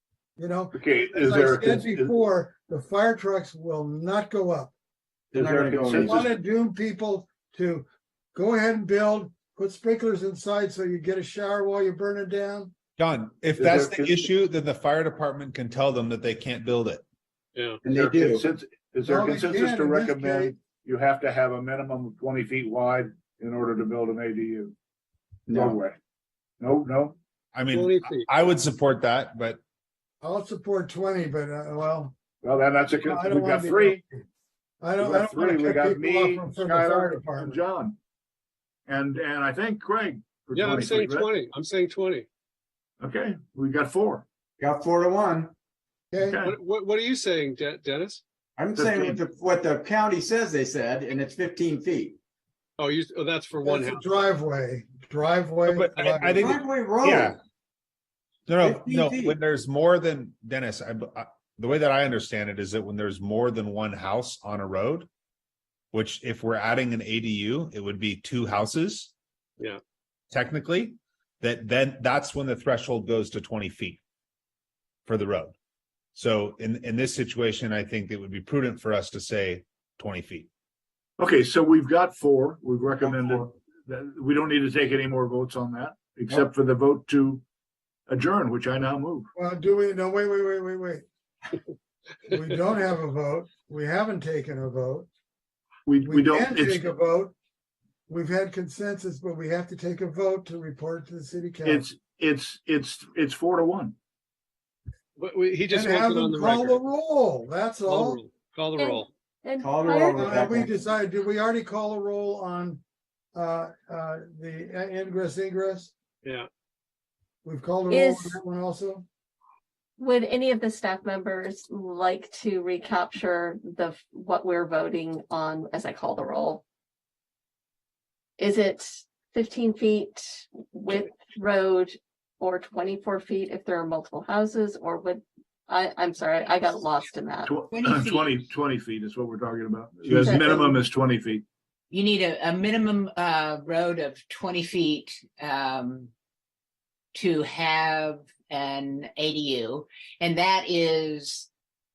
you know? Okay, As is I there, a said cons- is before, the fire trucks will not go up. is there a They're not gonna go They want consensus? to doom people to go ahead and build, put sprinklers inside so you get a shower while you're burning down. John, if Is that's there the fifty- issue, then the fire department can tell them that they can't build it. Is And there they a do. consens- Is there a Well, they consensus can to in this recommend case. you have to have a minimum of twenty feet wide in order to build an ADU? No No, way. No, no, I mean, I would support that, but I'll support twenty, but uh, well, well, then that's a, I con- don't we've want got to be. three, I don't, I we got don't want three, we to got cut people me, off from- from the fire Skylar, and department. John. And, and I think Craig. for Yeah, I'm 20 feet, saying right? twenty, I'm saying twenty. Okay, we got four. got four to one. Okay, Okay, What, what, what are you saying, De- Dennis? I'm saying what the, what the county says they said, and it's fifteen feet. Oh, you, oh, that's for one that's a house. driveway, driveway. But I- I driveway. think- Driveway Yeah. road, no, 15 no, no, feet. when there's more than, Dennis, I, I, the way that I understand it is that when there's more than one house on a road, which if we're adding an ADU, it would be two houses. Yeah. Technically, that then that's when the threshold goes to twenty feet for the road. So in, in this situation, I think it would be prudent for us to say twenty feet. okay, so we've got four, we've recommended, that, we don't need to take any more votes on that, except for the vote to adjourn, which I now move. Well, do we, no, wait, wait, wait, wait, wait. We don't have a vote. We haven't taken a vote. We, we We can don't, take it's, a vote. We've had consensus, but we have to take a vote to report to the city council. it's, it's, it's, it's four to one. But we, he just And wants have it on them the call the record. roll, that's Call the all. roll. Call the roll. And Call the fire- roll, Uh, We Rebecca. decided, did we already call a roll on uh, uh, the ingress ingress? Yeah. We've called a roll on Is- that one also? Would any of the staff members like to recapture the, what we're voting on as I call the roll? Is it fifteen feet width road or twenty-four feet if there are multiple houses or would? I, I'm sorry, I got lost in that. Tw- 20 feet. 20 20 feet is what we're talking about. The Yes. minimum is twenty feet. You need a, a minimum, uh, road of twenty feet, um, to have an ADU, and that is